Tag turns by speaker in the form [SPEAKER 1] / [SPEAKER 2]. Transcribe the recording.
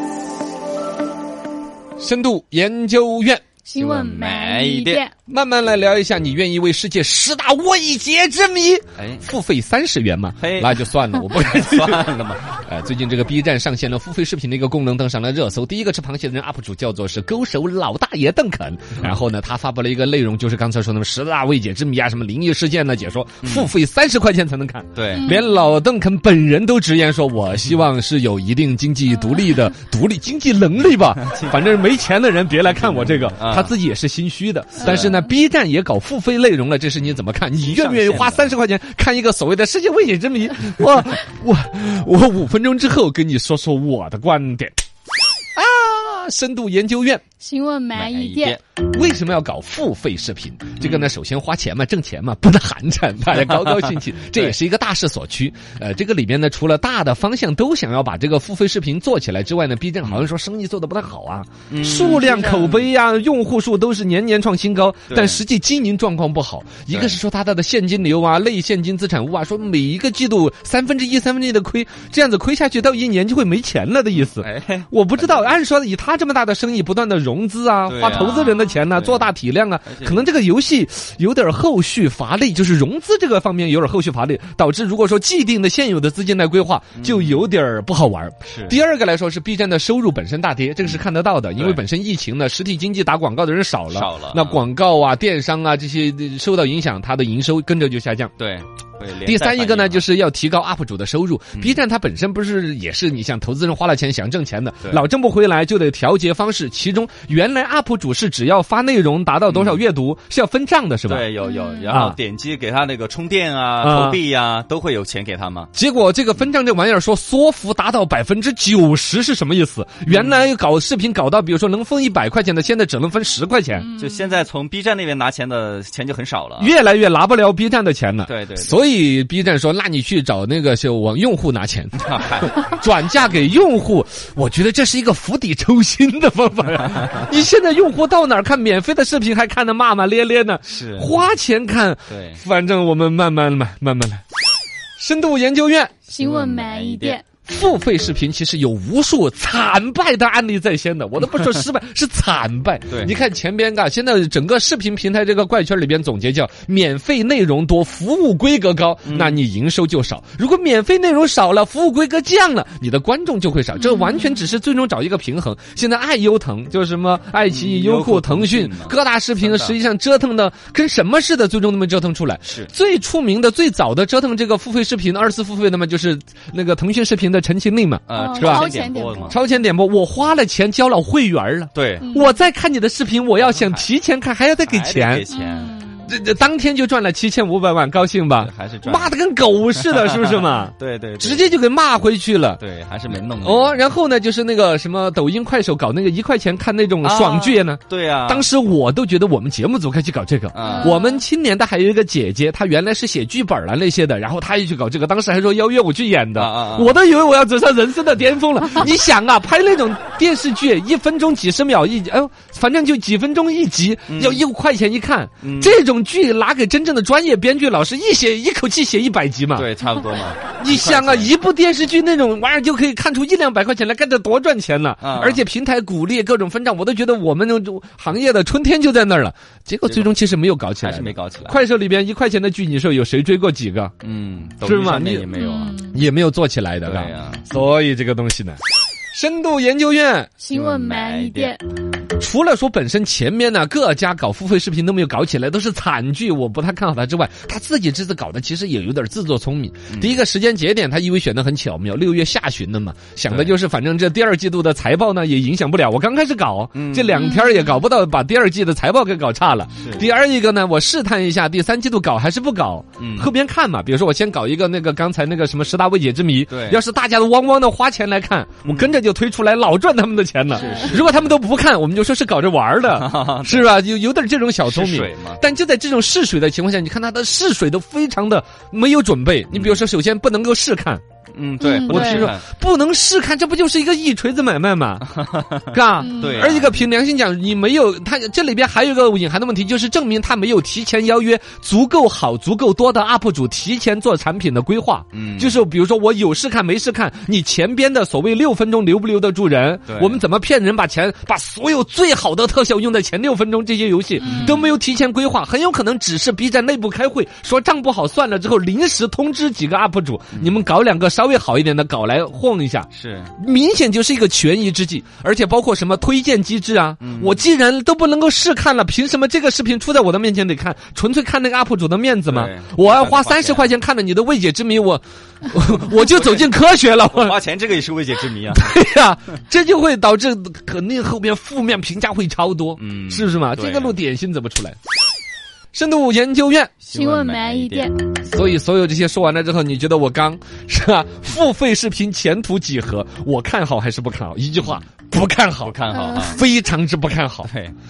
[SPEAKER 1] 深度研究院，
[SPEAKER 2] 新闻买一点。
[SPEAKER 1] 慢慢来聊一下，你愿意为世界十大未解之谜
[SPEAKER 3] 哎，
[SPEAKER 1] 付费三十元吗？
[SPEAKER 3] 嘿
[SPEAKER 1] 那就算了，我不 敢
[SPEAKER 3] 算了嘛，
[SPEAKER 1] 呃，最近这个 B 站上线了付费视频的一个功能，登上了热搜。第一个吃螃蟹的人 UP 主叫做是勾手老大爷邓肯，
[SPEAKER 3] 嗯
[SPEAKER 1] 然后呢，他发布了一个内容，就是刚才说的十大未解之谜啊，什么灵异事件呢、解说，
[SPEAKER 3] 嗯
[SPEAKER 1] 付费三十块钱才能看。
[SPEAKER 3] 对，
[SPEAKER 1] 连老邓肯本人都直言说：“我希望是有一定经济独立的独立经济能力 吧，反正没钱的人别来看我这个。”
[SPEAKER 3] 啊
[SPEAKER 1] 他自己也是心虚的。但是呢，B 站也搞付费内容了，这事你怎么看？你愿不愿意花
[SPEAKER 3] 上
[SPEAKER 1] 三十块钱看一个所谓的世界未解之 谜？我我我五分钟之后跟你说说我的观点啊！深度研究院
[SPEAKER 2] 新闻买一点，，
[SPEAKER 1] 为什么要搞付费视频？这个呢，首先花钱嘛，挣钱嘛，不能寒碜，大 家高高兴兴，这也是一个大势所趋。呃，这个里面呢，除了大的方向都想要把这个付费视频做起来之外呢，B 站好像说生意做得不太好啊，
[SPEAKER 3] 嗯
[SPEAKER 1] 数量、口碑呀、用户数都是年年创新高，
[SPEAKER 3] 啊对
[SPEAKER 1] 但实际经营状况不好。一个
[SPEAKER 3] 对
[SPEAKER 1] 是说它的现金流啊、类现金资产物啊，说每一个季度三分之一、三分之一的亏，这样子亏下去到一年就会没钱了的意思。
[SPEAKER 3] 哎，
[SPEAKER 1] 我不知道，按说以他这么大的生意，不断的融资啊，
[SPEAKER 3] 对啊
[SPEAKER 1] 花投资人的钱呢、
[SPEAKER 3] 对
[SPEAKER 1] 做大体量啊
[SPEAKER 3] 而，且
[SPEAKER 1] 可能这个游戏有点后续乏力，就是融资这个方面有点后续乏力，导致如果说既定的现有的资金来规划，就有点儿不好玩儿。
[SPEAKER 3] 嗯是嗯
[SPEAKER 1] 第二个来说是 B 站的收入本身大跌，这个是看得到的，因为
[SPEAKER 3] 对
[SPEAKER 1] 本身疫情呢，实体经济打广告的人少了，
[SPEAKER 3] 少了
[SPEAKER 1] 那
[SPEAKER 3] 啊
[SPEAKER 1] 广告啊、电商啊这些呃受到影响，它的营收跟着就下降。
[SPEAKER 3] 对，会连带
[SPEAKER 1] 第三一个呢，
[SPEAKER 3] 反应嘛
[SPEAKER 1] 就是要提高 UP 主的收入。B
[SPEAKER 3] 嗯
[SPEAKER 1] 站它本身不是也是你想投资人花了钱想挣钱的，
[SPEAKER 3] 对
[SPEAKER 1] 老挣不回来就得调节方式。其中原来 UP 主是只要发内容达到多少阅读是要分账的，是吧？。
[SPEAKER 3] 嗯对，有有，
[SPEAKER 2] 嗯
[SPEAKER 3] 然后
[SPEAKER 1] 啊
[SPEAKER 3] 点击给他那个充电啊、
[SPEAKER 1] 啊
[SPEAKER 3] 投币呀，都会有钱给他嘛。
[SPEAKER 1] 结果这个分账这玩意儿说缩幅达到百分之九十是什么意思？原来搞视频搞到比如说能分一百块钱的，现在只能分十块钱，
[SPEAKER 3] 就现在从 B 站那边拿钱的钱就很少了。
[SPEAKER 1] 越来越拿不了 B 站的钱了。
[SPEAKER 3] 对对，对
[SPEAKER 1] 所以 B 站说，那你去找那个就往用户拿钱。
[SPEAKER 3] 嗨
[SPEAKER 1] 转嫁给用户，我觉得这是一个釜底抽薪的方法呀。你现在用户到哪儿看免费的视频，还看得骂骂咧咧呢？
[SPEAKER 3] 是
[SPEAKER 1] 花钱看，
[SPEAKER 3] 对
[SPEAKER 1] 反正我们慢慢来，慢慢来。深度研究院
[SPEAKER 2] 新闻买一点，
[SPEAKER 1] 付费视频其实有无数惨败的案例在先的，我都不说失 败，是惨败。
[SPEAKER 3] 对
[SPEAKER 1] 你看前边啊，现在整个视频平台这个怪圈里边总结叫免费内容多，服务规格高，
[SPEAKER 3] 嗯
[SPEAKER 1] 那你营收就少。如果免费内容少了，服务规格降了，你的观众就会少。这完全只是最终找一个平衡。现在爱优腾就是什么爱奇艺、
[SPEAKER 3] 嗯
[SPEAKER 1] 优
[SPEAKER 3] 优酷
[SPEAKER 1] 酷、腾讯
[SPEAKER 3] 腾讯嘛
[SPEAKER 1] 各大视频，
[SPEAKER 3] 真的
[SPEAKER 1] 实际上折腾的跟什么似的，最终都没折腾出来。
[SPEAKER 3] 是
[SPEAKER 1] 最出名的、最早的折腾这个付费视频、二次付费的嘛，就是那个腾讯视频的《陈情令》嘛，
[SPEAKER 3] 呃，
[SPEAKER 2] 哦
[SPEAKER 3] 超
[SPEAKER 2] 超
[SPEAKER 3] 前
[SPEAKER 2] 前
[SPEAKER 3] 点播
[SPEAKER 2] 点
[SPEAKER 3] 嘛
[SPEAKER 2] 播。
[SPEAKER 1] 超前点播，我花了钱交了会员了。
[SPEAKER 3] 对，
[SPEAKER 2] 嗯
[SPEAKER 1] 我再看你的视频，我要想提前看，还要再给
[SPEAKER 3] 嗯还得给
[SPEAKER 1] 钱，
[SPEAKER 3] 钱，
[SPEAKER 2] 嗯
[SPEAKER 1] 这这当天就赚了七千五百万，高兴吧？
[SPEAKER 3] 还是赚。？
[SPEAKER 1] 骂的跟狗似的，是不是嘛
[SPEAKER 3] 对对，对
[SPEAKER 1] 直接就给骂回去了。
[SPEAKER 3] 对，还是没弄明
[SPEAKER 1] 哦，
[SPEAKER 3] 白。
[SPEAKER 1] 然后呢，就是那个什么抖音、快手搞那个一块钱看那种
[SPEAKER 3] 啊
[SPEAKER 1] 爽剧呢，
[SPEAKER 3] 对啊，
[SPEAKER 1] 当时我都觉得我们节目组该去搞这个。
[SPEAKER 3] 啊，
[SPEAKER 1] 我们青年的还有一个姐姐，她原来是写剧本了那些的，然后她也去搞这个，当时还说邀约我去演的，
[SPEAKER 3] 啊啊啊
[SPEAKER 1] 我都以为我要走上人生的巅峰了。你想啊，拍那种电视剧，一分钟几十秒一集，哎呦，反正就几分钟一集，要一块钱一看，
[SPEAKER 3] 嗯
[SPEAKER 1] 这种剧拿给真正的专业编剧老师一写，一口气写一百集嘛。
[SPEAKER 3] 对，差不多 嘛。
[SPEAKER 1] 你想啊，
[SPEAKER 3] 一块钱
[SPEAKER 1] 一部电视剧那种玩意儿就可以看出一两百块钱来，干得多赚钱呢！
[SPEAKER 3] 啊
[SPEAKER 1] 而且平台鼓励各种分账，我都觉得我们那种行业的春天就在那儿了。结果最终其实没有搞起来，
[SPEAKER 3] 还是没。搞起来。
[SPEAKER 1] 快手里边一块钱的剧，你说有谁追过几个？
[SPEAKER 3] 嗯，
[SPEAKER 1] 是吗
[SPEAKER 3] 那
[SPEAKER 1] 你
[SPEAKER 3] 也没有啊。
[SPEAKER 2] 嗯
[SPEAKER 1] 也没有做起来的，
[SPEAKER 3] 对啊
[SPEAKER 1] 嘎
[SPEAKER 3] 呀，
[SPEAKER 1] 所以这个东西呢，深度研究院
[SPEAKER 2] 新闻买一点，
[SPEAKER 1] 除了说本身前面呢各家搞付费视频都没有搞起来，都是惨剧，我不太看好它之外，他自己这次搞的其实也有点自作聪明。
[SPEAKER 3] 嗯
[SPEAKER 1] 第一个时间节点，他因为选的很巧妙，六月下旬的嘛，想的
[SPEAKER 3] 对
[SPEAKER 1] 就是反正这第二季度的财报呢也影响不了，我刚开始搞，
[SPEAKER 3] 嗯
[SPEAKER 1] 这两天儿也搞不到把第二季的财报给搞差了。
[SPEAKER 3] 是
[SPEAKER 1] 第二一个呢，我试探一下第三季度搞还是不搞，
[SPEAKER 3] 嗯
[SPEAKER 1] 后边看嘛。比如说我先搞一个那个刚才那个什么十大未解之谜，
[SPEAKER 3] 对，
[SPEAKER 1] 要是大家都汪汪的花钱来看，我跟着就推出来老赚他们的钱了。如果他们都不看，我们就说是搞着玩儿的 是吧？有有点这种小聪
[SPEAKER 3] 是
[SPEAKER 1] 明
[SPEAKER 3] 水嘛。
[SPEAKER 1] 但就在这种试水的情况下，你看他的试水都非常的没有准备。你比如说，首先不能够试看。
[SPEAKER 3] 嗯，对，
[SPEAKER 2] 嗯
[SPEAKER 3] 不能
[SPEAKER 2] 对
[SPEAKER 3] 吃饭，
[SPEAKER 1] 不能试看，这不就是一个一锤子买卖 嘛，嘎。
[SPEAKER 2] 嗯
[SPEAKER 3] 对啊
[SPEAKER 1] 而一个凭良心讲，你没有他这里边还有一个隐含的问题，就是证明他没有提前邀约足够好、足够多的 UP 主提前做产品的规划。
[SPEAKER 3] 嗯，
[SPEAKER 1] 就是比如说我有事看没事看，你前边的所谓六分钟留不留得住人
[SPEAKER 3] 对？
[SPEAKER 1] 我们怎么骗人把钱把所有最好的特效用在前六分钟？这些游戏
[SPEAKER 3] 嗯
[SPEAKER 1] 都没有提前规划，很有可能只是 B 站内部开会说账不好算了之后，临时通知几个 UP 主，
[SPEAKER 3] 嗯
[SPEAKER 1] 你们搞两个稍微好一点的搞来晃一下。
[SPEAKER 3] 是，
[SPEAKER 1] 明显就是一个权宜之计，而且包括什么推荐机制啊！
[SPEAKER 3] 嗯
[SPEAKER 1] 我既然都不能够试看了，凭什么这个视频出在我的面前得看？纯粹看那个 UP 主的面子吗
[SPEAKER 3] 对？
[SPEAKER 1] 我要花
[SPEAKER 3] 花
[SPEAKER 1] 三
[SPEAKER 3] 钱
[SPEAKER 1] 十块钱看了你的未解之谜，我 我我就走进科学了。 我
[SPEAKER 3] 花钱这个也是未解之 谜啊。
[SPEAKER 1] 对呀、这就会导致肯定后边负面评价会超多，
[SPEAKER 3] 嗯
[SPEAKER 1] 是不是嘛？
[SPEAKER 3] 对
[SPEAKER 1] 这个路点心怎么出来？深度研究院，
[SPEAKER 2] 新闻慢一点，嗯
[SPEAKER 1] 所以所有这些说完了之后，你觉得我刚是吧？付费视频前途几何？我看好还是不看好？一句话，不看好
[SPEAKER 3] 不。看好啊。
[SPEAKER 1] 非常之不看好，
[SPEAKER 3] 对，